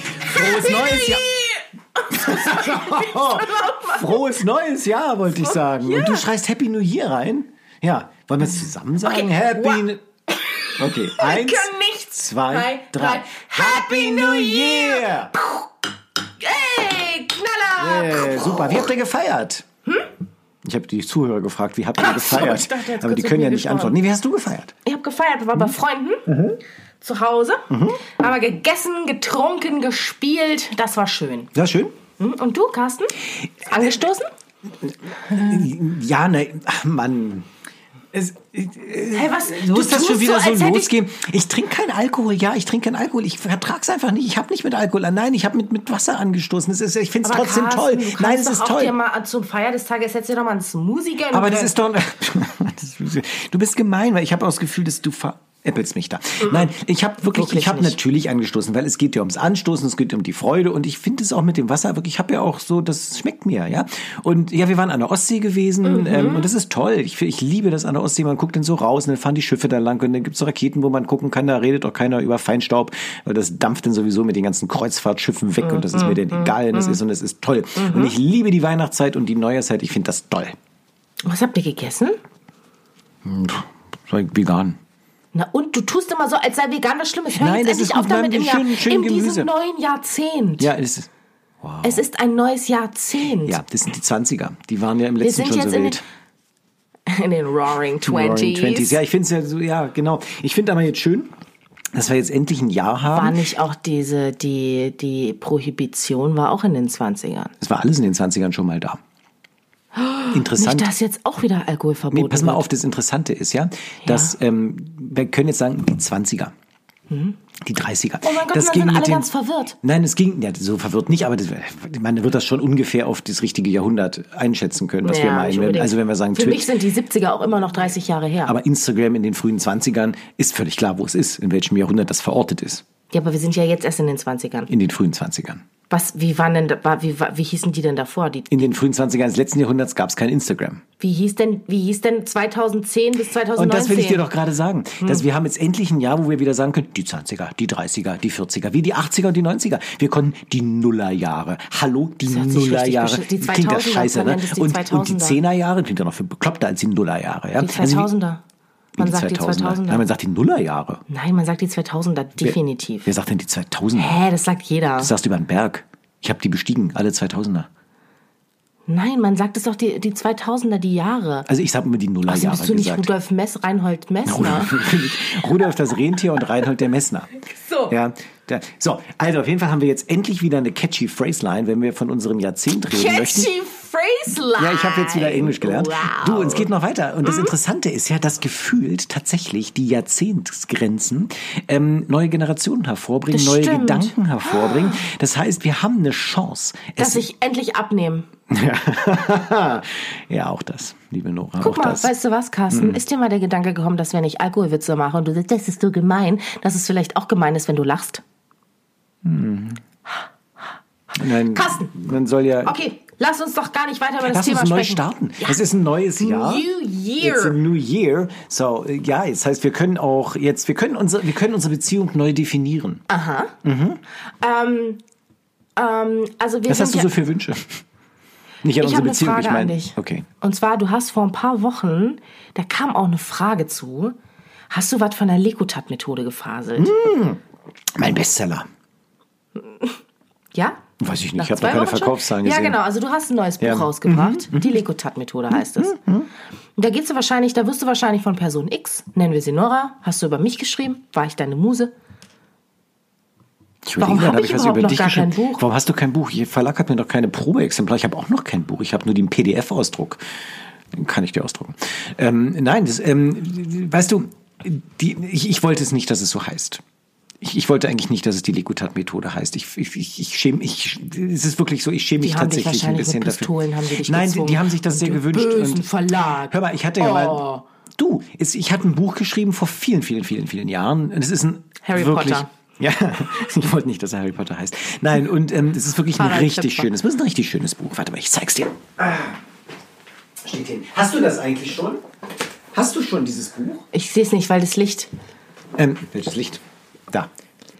Frohes neues Jahr. Frohes neues Jahr, wollte ich sagen. Und du schreist Happy New Year rein? Ja. Wollen wir es zusammen sagen? Okay. Happy. New Okay, eins, zwei, Drei, drei. Happy New Year! Ey, Knaller! Äh, super. Wie habt ihr gefeiert? Ich habe die Zuhörer gefragt, wie habt ihr so, gefeiert? ich dachte, Aber die können ja nicht antworten. Nee, wie hast du gefeiert? Ich habe gefeiert, war bei Freunden zu Hause, aber gegessen, getrunken, gespielt. Das war schön. Ja, schön. Hm? Und du, Carsten? Angestoßen? Ja, ne, ach, Mann. Es, Hey, was? muss das tust schon wieder so, als hätte ich- losgehen? Ich, trinke keinen Alkohol, ja, ich trinke keinen Alkohol. Ich vertrag's einfach nicht. Ich habe nicht mit Alkohol. Nein, ich habe mit, mit Wasser angestoßen. Das ist, ich finde es trotzdem Carsten, toll. Du Nein, es ist auch toll. Dir mal zum Feier des Tages jetzt dir doch mal einen Smoothie gönnen. Aber das ist doch. du bist gemein, weil ich habe auch das Gefühl, dass du veräppelst mich da. Nein, ich habe wirklich, Wirklich ich habe natürlich angestoßen, weil es geht ja ums Anstoßen, es geht um die Freude und ich finde es auch mit dem Wasser wirklich, ich habe ja auch so, das schmeckt mir, ja. Und ja, wir waren an der Ostsee gewesen Mhm. ähm, und das ist toll. Ich, ich liebe das an der Ostsee, man guckt dann so raus und dann fahren die Schiffe da lang und dann gibt's so Raketen, wo man gucken kann, da redet auch keiner über Feinstaub, weil das dampft dann sowieso mit den ganzen Kreuzfahrtschiffen weg und das ist mir Mhm. dann egal, das ist und es ist toll. Und ich liebe die Weihnachtszeit und die Neujahrszeit, ich finde das toll. Was habt ihr gegessen? So vegan. Na und du tust immer so, als sei vegan was Schlimmes. Hör Nein, jetzt das endlich ist auf damit im, Jahr, schön- schön in Gemüse. diesem neuen Jahrzehnt. Ja, es ist. Es ist ein neues Jahrzehnt. Ja, das sind die 20er. Die waren ja im letzten schon so wild. In den Roaring Roaring Twenties. Twenties. Ja, ich finde es ja so, ja, genau. Ich finde aber jetzt schön, dass wir jetzt endlich ein Jahr War haben. nicht auch diese, die, die Prohibition war auch in den 20ern. Es war alles in den 20ern schon mal da. Interessant. Nicht, dass jetzt auch wieder Alkohol verboten Nee, pass mal wird. auf, das Interessante ist ja, dass ähm, wir können jetzt sagen, die 20er. Die 30er. Oh mein Gott, das ging sind alle dem, ganz verwirrt. Nein, es ging, ja, so verwirrt nicht, aber das, man wird das schon ungefähr auf das richtige Jahrhundert einschätzen können, was wir Ja, meinen. nicht Wenn, also wenn wir sagen, Für Twit- mich sind die 70er auch immer noch 30 Jahre her. aber Instagram in den frühen 20ern ist völlig klar, wo es ist, in welchem Jahrhundert das verortet ist. Ja, aber wir sind ja jetzt erst in den 20ern. In den frühen 20ern. Was, wie waren denn, wie, wie hießen die denn davor? Die, In den frühen 20ern des letzten Jahrhunderts gab es kein Instagram. wie hieß denn, wie hieß denn 2010 bis 2019? Und das will ich dir doch gerade sagen. Hm. Dass wir haben jetzt endlich ein Jahr, wo wir wieder sagen können, die 20er, die 30er, die 40er, wie die 80er und die 90er. Wir konnten die Nullerjahre. Hallo, die Nullerjahre. Klingt das 2000er, scheiße, ne? Und, und die 2000er. 10er-Jahre klingt ja noch viel bekloppter als die Nullerjahre. Ja? Die Also wie- 2000er. wie Man die sagt die 2000er. 2000er. Nein, man sagt die Nullerjahre. Nein, man sagt die 2000er, definitiv. Wer sagt denn die 2000er? Hä, das sagt jeder. Das sagst du über den Berg. Ich habe die bestiegen, alle 2000er. Nein, man sagt es doch die, die 2000er, die Jahre. Also ich habe immer die Also Nullerjahre bist du nicht gesagt. Rudolf Mess, Reinhold Messner? Rudolf, Rudolf das Rentier und Reinhold der Messner. So. Ja, so, also auf jeden Fall haben wir jetzt endlich wieder eine catchy Phraseline, wenn wir von unserem Jahrzehnt reden möchten. Catchy Phraseline. Ja, ich habe jetzt wieder Englisch gelernt. Wow. Du, und es geht noch weiter. Und das Interessante ist ja, dass gefühlt tatsächlich die Jahrzehntsgrenzen ähm, neue Generationen hervorbringen, Das neue stimmt. Gedanken hervorbringen. Das heißt, wir haben eine Chance. Dass ich endlich abnehme. ja, auch das, liebe Nora. Guck auch mal, das. Hm. weißt du was, Carsten? Ist dir mal der Gedanke gekommen, dass wenn ich Alkoholwitze mache und du sagst, das ist so gemein, dass es vielleicht auch gemein ist, wenn du lachst? Nein, Carsten. Man soll ja. Okay, lass uns doch gar nicht weiter über das Lass Thema uns neu sprechen. starten. Es ist ein neues Jahr. New Year. It's a new year. So, ja, das heißt, wir können auch jetzt, wir können unsere, wir können unsere Beziehung neu definieren. Aha. Ähm, ähm, also wir Was hast du ja, so für Wünsche? Nicht an Ich unsere habe eine Beziehung, Frage ich meine. an dich. Okay. Und zwar, du hast vor ein paar Wochen, da kam auch eine Frage zu. Hast du was von der Lekutat-Methode gefaselt? Hm. Mein Bestseller. Ja? Weiß ich nicht, ich habe keine Wochen schon? Verkaufszahlen gesehen. Ja, genau. Also du hast ein neues Buch Ja. Mhm. rausgebracht. Die Lekutat-Methode heißt es. Und da geht's du wahrscheinlich, da wirst du wahrscheinlich von Person X, nennen wir sie Nora, hast du über mich geschrieben, war ich deine Muse? Ich Warum überlege hab ich was überhaupt über noch gar kein Buch? Warum hast du kein Buch? Ihr Verlag hat mir doch keine Probeexemplar. Ich habe auch noch kein Buch. Ich habe nur den PDF-Ausdruck. Kann ich dir ausdrucken. Ähm, nein, das, ähm, weißt du, die, ich, ich wollte es nicht, dass es so heißt. Ich, ich wollte eigentlich nicht, dass es die Lekutat-Methode heißt. Ich, ich, ich, schäme, ich, es ist wirklich so, ich schäme mich tatsächlich ein bisschen mit dafür. Haben die dich Nein, die, die haben sich das Und sehr gewünscht. bösen Verlag. Hör mal, ich hatte ja Oh. mal, du, es, ich hatte ein Buch geschrieben vor vielen, vielen, vielen, vielen Jahren. Und es ist ein Harry wirklich, Potter. Ja, ich wollte nicht, dass er Harry Potter heißt. Nein, und ähm, es ist wirklich ein Harald richtig Schöpfer. schönes, es ist ein richtig schönes Buch. Warte mal, ich zeig's dir. Ah. Steht hin. Hast du das eigentlich schon? Hast du schon dieses Buch? Ich sehe es nicht, weil das Licht Ähm, welches Licht? Da.